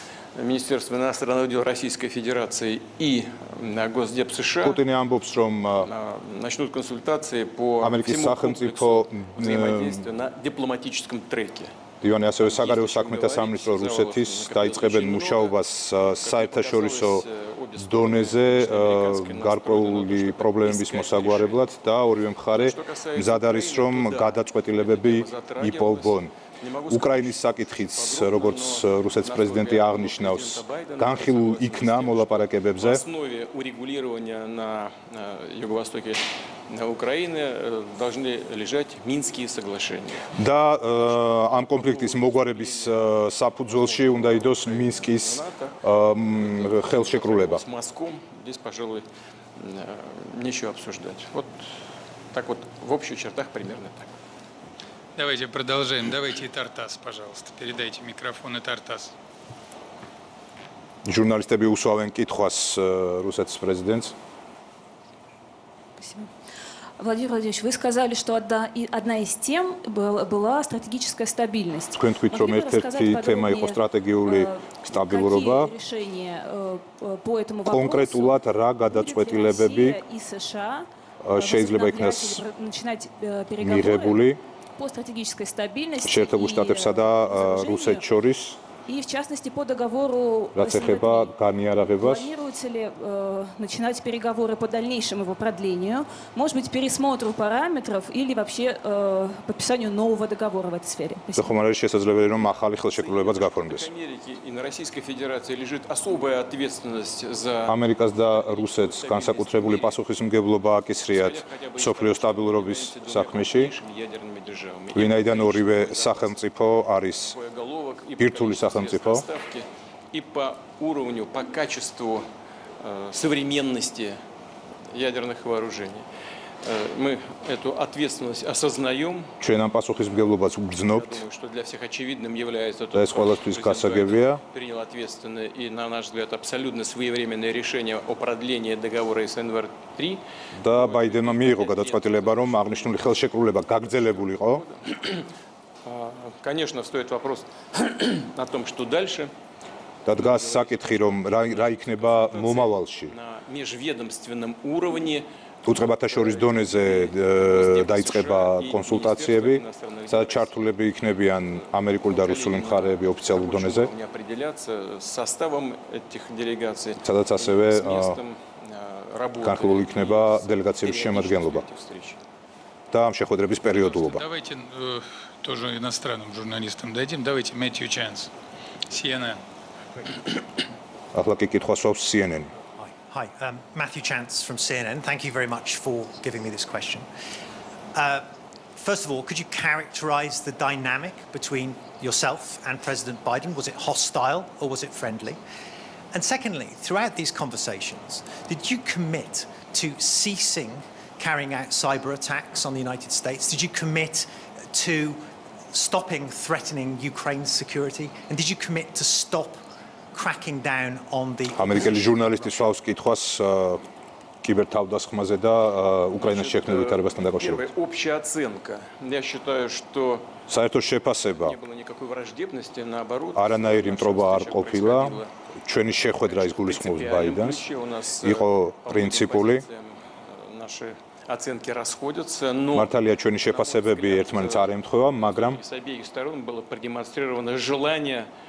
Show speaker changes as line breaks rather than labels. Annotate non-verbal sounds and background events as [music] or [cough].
Министерства иностранных дел Российской Федерации и Госдеп США
Путин ამბობს რომ
начнут консультации по
Амерიკის სახელმწიფო
взаимодействию на дипломатическом треке.
დივანი ასევე საგარეო საქმეთა სამინისტრო რუსეთის დაიწყებენ მუშაობას საერთაშორისო დონეზე გარკვეული პრობლემების მოსაგვარებლად და ორივე მხარე მზად არის რომ გადაწყვეტილებები იპოვონ. უკრაინის საკითხიც, როგორც რუსეთის პრეზიდენტი აღნიშნავს, განხილულ იქნა მოლაპარაკებებზე.
Украины э, должны лежать Минские соглашения.
და ამ კონფლიქტის მოგვარების საფუძველში უნდა იდეს მინსკის ხელშეკრულება.
Здесь, пожалуй, э, нечего обсуждать. Вот так вот в общих чертах примерно так.
Давайте продолжаем. Давайте и Тартас, пожалуйста. Передайте микрофон и Тартас.
ჟურნალისტები უსვავენ კითხვას რუსეთის პრეზიდენტს.
Спасибо. Владимир Владимирович, вы сказали, что одна, одна из тем была, была стратегическая стабильность.
Თქვენთვით по ერთ-ერთი თემა იყო სტრატეგიული სტაბილურობა. კონკრეტულად რა გადაწყვეტილებები შეიძლება იქნას მიღებული?
по стратегической стабильности.
შეერთებულ შტატებსა და რუსეთს შორის
и в частности по договору
რაც ეხება განიარაღებას
планируется ли э, начинать переговоры по дальнейшему его продлению? Может быть пересмотру параметров или вообще э, подписанию нового договора в этой сфере?
ხომარეს შესაძლებელი რომ ახალი ხელშეკრულებაც გაფორმდეს
и на Российской Федерации лежит особая ответственность за
ამერიკას და რუსეთს განსაკუთრებული პასუხისმგებლობა აკისრიათ სოფლიო სტაბილურობის საქმეში ვინაიდან ორივე სახელმწიფო არის ბირთული სახელმწიფო
и по уровню, по качеству э, современности ядерных вооружений. Э, мы эту ответственность осознаем.
ჩვენ ამ პასუხისმგებლობას ვგრძნობთ.
что для всех очевидным является
то, что
принял ответственное и на наш взгляд абсолютно своевременное решение о продлении договора СНВ-3.
და ბაიდენმა მიიღო გადაწყვეტილება, რომ აღნიშნული ხელშეკრულება გაგრძელებულიყო.
конечно, стоит вопрос [clears throat] о том, что дальше.
და დგას საკითხი, რომ რა რა იქნება მომავალში.
межведомственном уровне
უწყებათა შორის დონეზე დაიწყება კონსულტაციები, სადაც ჩართულები იქნებიან ამერიკული და რუსული მხარეები ოფიციალურ დონეზე. სადაც ასევე განხილული იქნება დელეგაციების შემადგენლობა და ამ შეხვედრების პერიოდულობა.
тоже иностранным журналистам дадим. Давайте Мэтью Чанс, CNN.
CNN.
Hi, um, Matthew Chance from CNN. Thank you very much for giving me this question. Uh, first of all, could you characterize the dynamic between yourself and President Biden? Was it hostile or was it friendly? And secondly, throughout these conversations, did you commit to ceasing carrying out cyber attacks on the United States? Did you commit to stopping threatening Ukraine's security? And did you commit to stop cracking down on the
ამერიკელი ჟურნალისტის შავს კითხვას კიბერთავდასხმაზე და უკრაინაში შექმნილ ვითარებასთან დაკავშირებით.
Общая оценка. Я считаю, что
საერთო შეფასება არანაირი მტრობა არ ყოფილა. ჩვენი შეხვედრა ის გულისხმობს ბაიდანს. იყო პრინციპული.
наши оценки расходятся, но...
მართალია ჩვენი შეფასებები ერთმანეთს არ ემთხვევა, მაგრამ
с обеих сторон было продемонстрировано желание